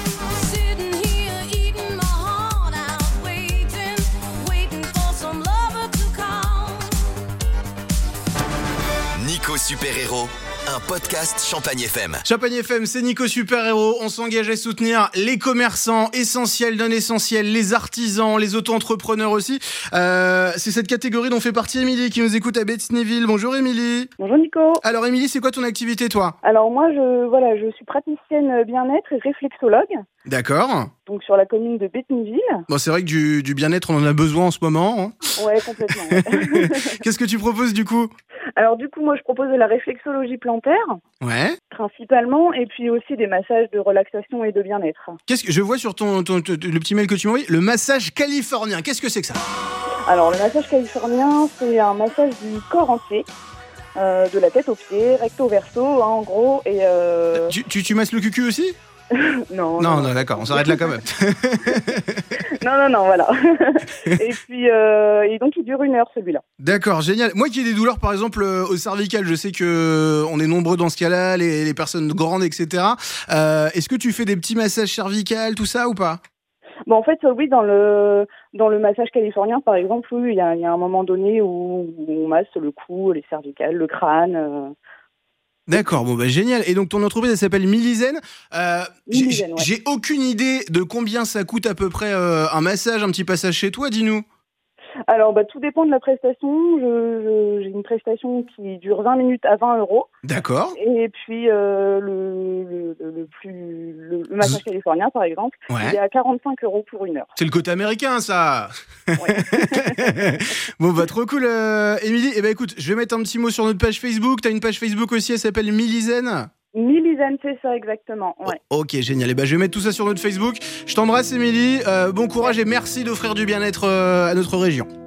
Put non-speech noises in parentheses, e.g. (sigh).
Sitting here eating my heart out, waiting, waiting for some lover to come. Nico Super Héros, un podcast Champagne FM. Champagne FM, c'est Nico Super Héros. On s'engage à soutenir les commerçants, essentiels, non essentiels, les artisans, les auto-entrepreneurs aussi. Euh, c'est cette catégorie dont fait partie Émilie qui nous écoute à Betsneville. Bonjour Émilie. Bonjour Nico. Alors Émilie, c'est quoi ton activité toi Alors moi, je, voilà, je suis praticienne bien-être et réflexologue, D'accord. donc sur la commune de Béthenville. Bon, c'est vrai que du, du bien-être, on en a besoin en ce moment. hein. Ouais, complètement. (laughs) ouais. Qu'est-ce que tu proposes du coup Alors du coup, moi, je propose de la réflexologie plantaire Ouais. principalement, et puis aussi des massages de relaxation et de bien-être. Qu'est-ce que je vois sur ton, ton- ton- le petit mail que tu m'as envoyé Le massage californien. Qu'est-ce que c'est que ça Alors le massage californien, c'est un massage du corps entier, euh, de la tête aux pieds, recto verso, hein, en gros, et euh... tu, tu, tu masses le cucu aussi non, Non, non, d'accord. On s'arrête là quand même. (laughs) (laughs) non, non, non, voilà. et puis, euh, et donc il dure une heure celui-là. D'accord, génial. Moi qui ai des douleurs, par exemple, euh, au cervical, je sais que euh, on est nombreux dans ce cas-là, les, les personnes grandes, etc. Euh, Est-ce que tu fais des petits massages cervicales, tout ça ou pas Bon, en fait, euh, oui, dans le, dans le massage californien, par exemple, oui, il y a, il y a un moment donné où on masse le cou, les cervicales, le crâne. euh. D'accord, bon bah génial. Et donc ton entreprise, elle s'appelle Millisen. Euh, j'ai- j'ai Millisen, ouais. j'ai aucune idée de combien ça coûte à peu près euh, un massage, un petit passage chez toi, dis-nous. Alors, bah, tout dépend de la prestation. Je- je- J'ai une prestation qui dure 20 minutes à 20 euros. D'accord, Et puis, euh, le, le- le- le plus, le, le massage californien, par exemple, il ouais. est à 45 euros pour une heure. C'est le côté américain, ça. (laughs) bon, bah trop cool, euh, Émilie. Eh ben écoute, je vais mettre un petit mot sur notre page Facebook. T'as une page Facebook aussi, elle s'appelle Millisen. Millisen, c'est ça exactement. Ouais. O- Ok, génial. Et ben, je vais mettre tout ça sur notre Facebook. Je t'embrasse, Émilie. Euh, bon courage et merci d'offrir du bien-être euh, à notre région.